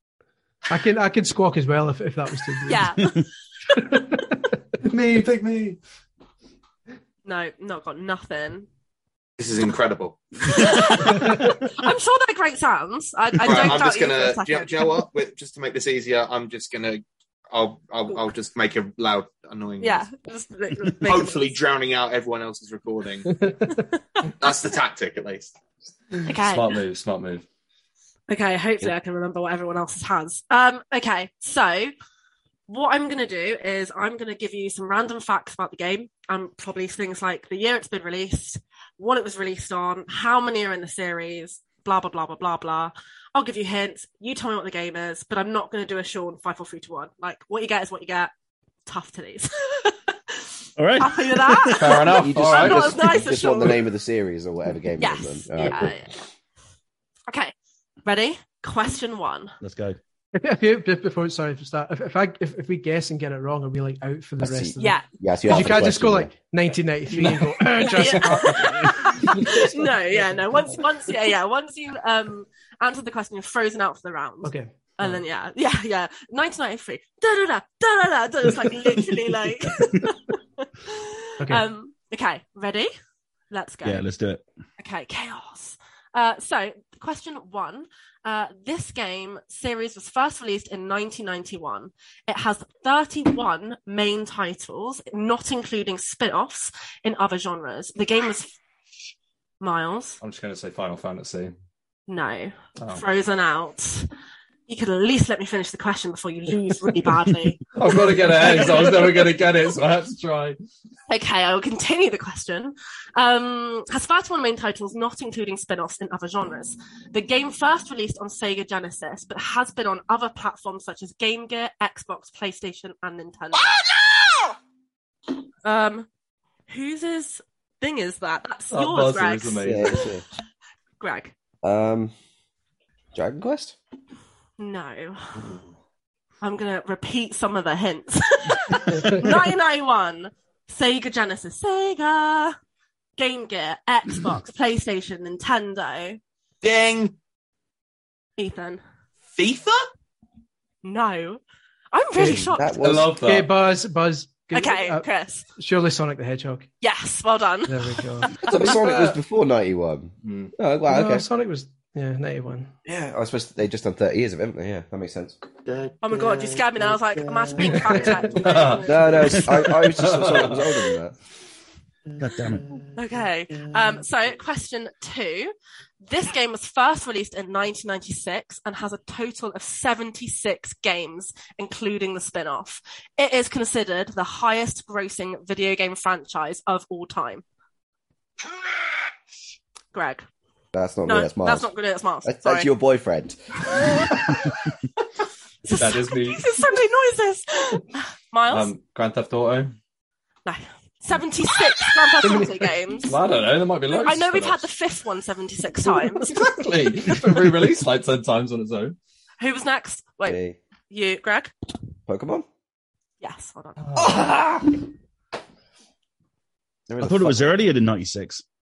I can I can squawk as well if, if that was too good. Yeah. me, pick me. no, not got nothing. This is incredible. I'm sure they're great sounds. I, I don't Right, I'm doubt just you for a gonna. Do you, second. do you know what? With, just to make this easier, I'm just gonna. I'll. I'll, I'll just make a loud, annoying. Yeah. noise. just make- make a Hopefully, drowning out everyone else's recording. That's the tactic, at least. Okay. Smart move, smart move. Okay, hopefully I can remember what everyone else has. Um, okay, so what I'm going to do is I'm going to give you some random facts about the game and probably things like the year it's been released, what it was released on, how many are in the series, blah, blah, blah, blah, blah, blah. I'll give you hints. You tell me what the game is, but I'm not going to do a Sean 5, 4, 3, 2, 1. Like, what you get is what you get. Tough to these. All right. Happy with that? Fair enough. You just, All right. not just, as nice as just want the name of the series or whatever game yes. it is. Yeah, Then. All right, yeah, yeah. Okay, ready? Question one. Let's go. If, if you, just before sorry to start, if, if I if, if we guess and get it wrong, are we like out for the I see. rest of Yeah. cool. Yeah, so you, you can't just go like 1993 and go "Uh, Jurassic Park. no, yeah, no. Once, once, yeah, yeah. Once you um answer the question, you're frozen out for the round. Okay. And then yeah, yeah, yeah. 1993. Da da da da da da. It's like literally like. Okay. Um. Okay. Ready? Let's go. Yeah, let's do it. Okay. Chaos. Uh. So question one. Uh, this game series was first released in 1991. It has 31 main titles, not including spin-offs in other genres. The game was Miles. I'm just going to say Final Fantasy. No. Oh. Frozen out. You could at least let me finish the question before you lose really badly. I've got to get ahead because I was never going to get it, so I had to try. okay, I will continue the question. Um, has 31 main titles, not including spin offs in other genres. The game first released on Sega Genesis, but has been on other platforms such as Game Gear, Xbox, PlayStation, and Nintendo. Um, whose is thing is that? That's That yours, Greg. is amazing. Yeah, it's. Greg. Um, Dragon Quest. No. I'm gonna repeat some of the hints. 991, Sega Genesis, Sega, Game Gear, Xbox, PlayStation, Nintendo. Ding. Ethan. FIFA? No. I'm really Okay, shocked. That I was love Okay, that. Buzz, Buzz. Okay, uh, Chris. surely Sonic the Hedgehog. Yes, well done. There we go. I thought Sonic was before ninety one. Hmm. Oh wow, No, okay. Sonic was yeah ninety one. Yeah, I suppose they just done thirty years of it, haven't they? Yeah, that makes sense. Oh my god, you scared me now. I was like, I'm actually being fact checked. No, no, it's- I, I was just thought Sonic was older than that. God damn it. Okay. Um, so, question two. This game was first released in 1996 and has a total of 76 games, including the spin off. It is considered the highest grossing video game franchise of all time. Greg. That's not No, me. That's Miles. that's not good. That's Miles. That's, that's your boyfriend. This is That so- is me. These are so noises. Miles? Um, Grand Theft Auto. no. 76 Grand Theft Auto games. Well, I don't know. There might be loads. I know we've had the fifth one 76 times. exactly. It's been re-released like ten times on its own. Who was next? Wait, Okay. you, Greg? Pokemon. Yes, hold on. Ah. There is I a thought it was earlier than 96.